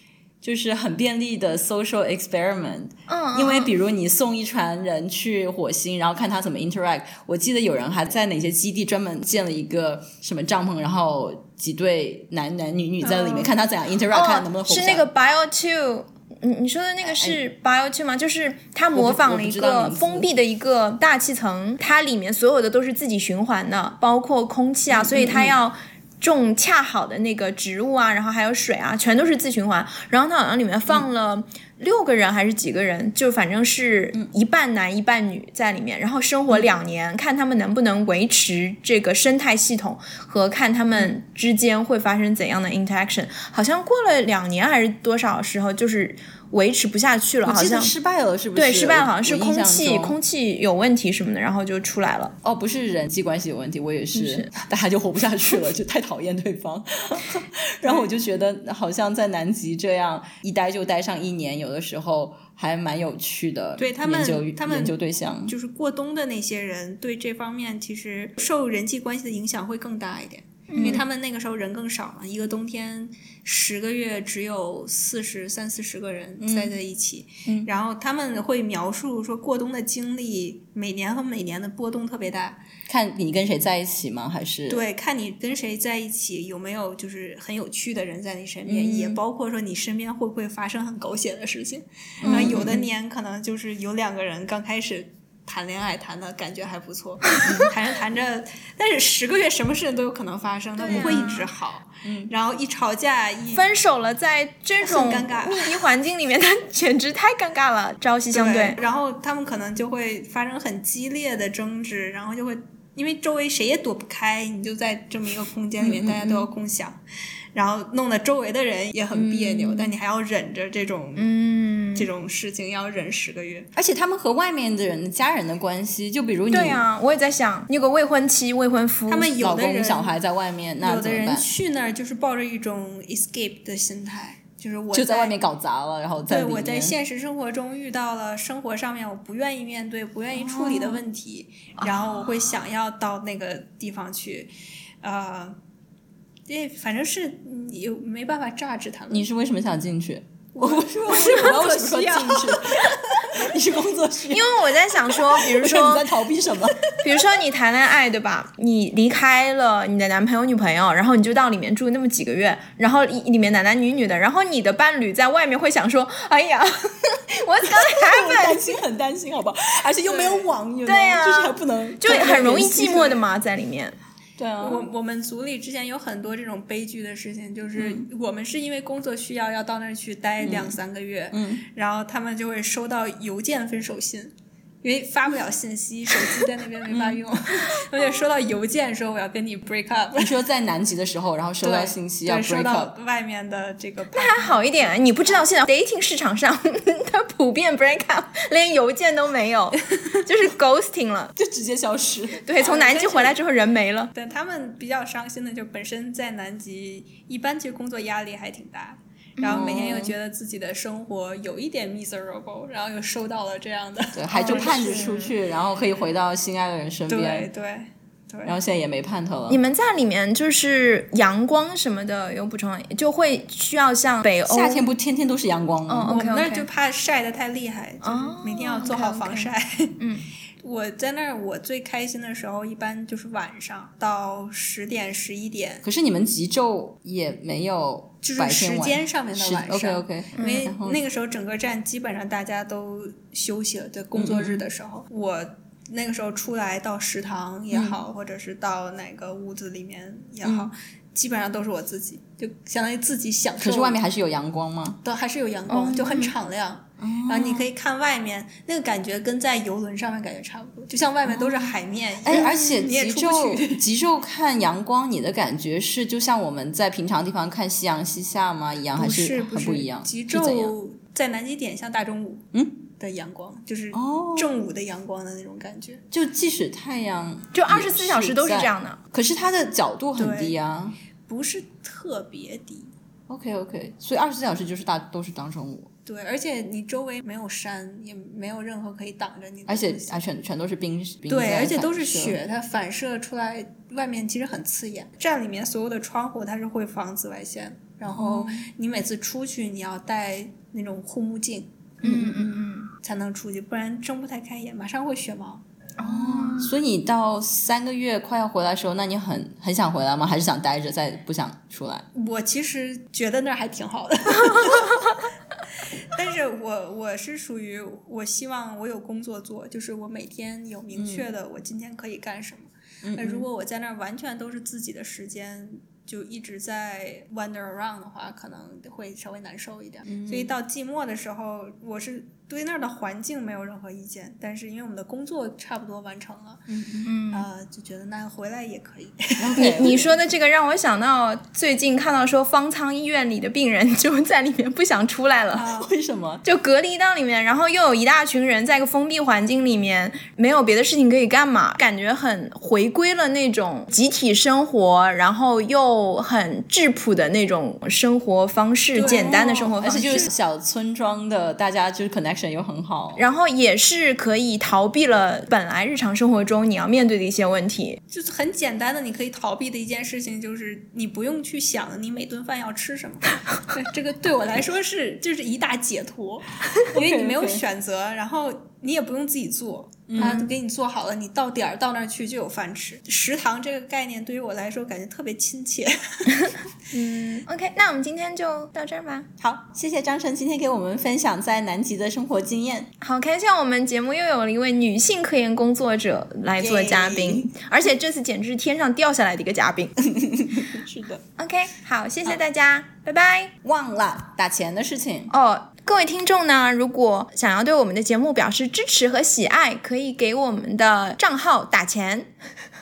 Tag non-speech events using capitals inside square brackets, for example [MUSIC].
就是很便利的 social experiment，嗯，因为嗯比如你送一船人去火星，然后看他怎么 interact。我记得有人还在哪些基地专门建了一个什么帐篷，然后几对男男女女在里面、哦看他怎样 interact，、看能不能活是下哎那个 Bio Two。你你说的那个是 Bio Two 吗？就是它模仿了一我不我不知道个名字封闭的一个大气层，它里面所有的都是自己循环的，包括空气嗯啊，所以它要种恰好的那个植物啊，然后还有水啊，全都是自循环。然后它好像里面放了六个人还是几个人，就反正是嗯一半男一半女在里面，然后生活两年，看他们能不能维持这个生态系统和看他们之间会发生怎样的 interaction。好像过了两年还是多少时候，就是维持不下去了，我好记得像失败了，是不是？对失败了，好像是我空我气印象中空气有问题什么的，然后就出来了。哦，不是人际关系有问题，我也是，是 [LAUGHS] 大家就活不下去了，就太讨厌对 [LAUGHS] 方。然后我就觉得，好像在南极这样一待就待上一年，有的时候还蛮有趣的。对他们研究他们研究对象，就是过冬的那些人，对这方面其实受人际关系的影响会更大一点，因嗯为他们那个时候人更少嘛，一个冬天十个月只有四十三四十个人待在一起，嗯然后他们会描述说过冬的经历，每年和每年的波动特别大，看你跟谁在一起吗？还是对，看你跟谁在一起，有没有就是很有趣的人在你身边，也嗯包括说你身边会不会发生很狗血的事情。然后有的年可能就是有两个人刚开始谈恋爱，谈的感觉还不错，谈着谈着，但是十个月什么事情都有可能发生，它对不会呀一直好。然后一吵架一分手了，在这种很尴尬密闭环境里面，他简直太尴尬了。朝夕相对，然后他们可能就会发生很激烈的争执，然后就会因为周围谁也躲不开，你就在这么一个空间里嗯面，大家都要共享，然后弄得周围的人也很别嗯扭，但你还要忍着这种、嗯，这种事情，要忍十个月。而且他们和外面的人、家人的关系，就比如你对啊，我也在想，你有个未婚妻、未婚夫，他们有老的人公、小孩在外面，那有怎的么人办？去那儿就是抱着一种 escape 的心态，就是我就在外面。搞砸了，然后在对，里面我在现实生活中遇到了生活上面我不愿意面对、不愿意处理的哦问题，然后我会想要到那个地方去，呃，这反正是嗯有没办法榨制他们。你是为什么想进去？我我说我是我为什么说需啊要进去？ [LAUGHS] 你是工作需要因？为我在想说，比如 [LAUGHS] 你在说，逃避什么？比如说你谈恋爱对吧？你离开了你的男朋友、女朋友，然后你就到里面住那么几个月，然后里里面男男女女的，然后你的伴侣在外面会想说：“哎呀， [LAUGHS] 我刚我才还担心，很担心，好不好？而且又没有网，对对啊就是还不能，就很容易寂寞的。嘛，在里面。对啊，我我们组里之前有很多这种悲剧的事情，就是嗯我们是因为工作需要要到那儿去待两三个月，嗯然后他们就会收到邮件分手信，因为发不了信息，手机在那边没嗯法用，他们就收到邮件说我要跟你 break up，你说在南极的时候，然后收到信息要对收 break 到 up，外面的这个还 partner， [LAUGHS] 好一点，你不知道现在 dating 市场上 [LAUGHS] 它普遍 break up，连邮件都没有，就是 ghosting 了。就直接消失。对，从南极回来之后人没了。但他们比较伤心的，就本身在南极，一般其实工作压力还挺大，然后每天哦又觉得自己的生活有一点 miserable，然后又收到了这样的，对，还就盼着是出去，然后可以回到心爱的人身对边，对对然，后现在也没盼头了你。们在里面就是阳光什么的有补充，就会需要像北欧夏天不天天都是阳光吗？哦我们那 OK，OK 儿就怕晒得太厉害，哦就是每天要做好防晒。嗯， [LAUGHS] 我在那儿我最开心的时候，一般就是晚上到十点十一嗯点，可是你们极昼也没有就是白天时晚间上面的晚上。 OK OK，因为嗯然后那个时候整个站基本上大家都休息了，在工作日的时候，嗯我那个时候出来到食堂也好，或者是到哪个屋子里面也好，基本上都是我自己，就相当于自己享嗯受。可是外面还是有阳光吗？都还是有阳光，哦就很敞亮。然后你可以看外面，那个感觉跟在游轮上面感觉差不多，就像外面都是海面一样。哎，而且你也极出不去昼极昼看阳光，你的感觉是就像我们在平常地方看夕阳西下吗？一样还不是很是一样？极是怎样？昼在南极点像大中午嗯的阳光，就是哦正午的阳光的那种感觉。就即使太阳就也二十四小时都是在这，样的。可是它的角度很低啊。不是特别低。 OK OK，所以二十四小时就是大都是当中午，对，而且你周围没有山，也没有任何可以挡着你的而东西，且啊全全都是冰冰对，在而且都是反射雪，它反射出来，外面其实很刺眼。站里面所有的窗户它是会防紫外线，然后你每次出去你要戴那种护目镜嗯嗯才能出去，不然睁不太开眼，马上会雪毛。所以你到三个月快要回来的时候，那你很很想回来吗？还是想待着，再不想出 [LAUGHS] 来？我其实觉得那儿还挺好的，但是我我是属于我希望我有工作做，就是我每天有明确的我今天可以干什么。那、如果我在那儿完全都是自己的时间，就一直在 wander around 的话，可能会稍微难受一点。所以到季末的时候，我是对那儿的环境没有任何意见，但是因为我们的工作差不多完成了，嗯呃，就觉得那回来也可以。你你说的这个让我想到最近看到说方舱医院里的病人就在里面不想出来了。 [LAUGHS] 啊 [LAUGHS] 为什么？就隔离到里面，然后又有一大群人在一个封闭环境里面，没有别的事情可以干嘛，感觉很回归了那种集体生活，然后又很质朴的那种生活方式，对简单的生活而方且式。就是小村庄的，大家就是 connection 又很好。然后也是可以逃避了本来日常生活中你要面对的一些问题。就是很简单的，你可以逃避的一件事情，就是你不用去想你每顿饭要吃什么。对这个对我来说是就是一大解脱，因为你没有选择，然后你也不用自己做，他给你做好了，你到点儿到那儿去就有饭吃。食堂这个概念对于我来说感觉特别亲切。 OK，那我们今天就到这儿吧。好，谢谢张晨今天给我们分享在南极的生活经验。好开心，我们节目又有了一位女性科研工作者来做嘉宾，而且这次简直是天上掉下来的一个嘉宾。 [LAUGHS] 是的， OK，好，谢谢大家，拜拜。忘了打钱的事情，哦，各位听众呢，如果想要对我们的节目表示支持和喜爱，可以给我们的账号打钱。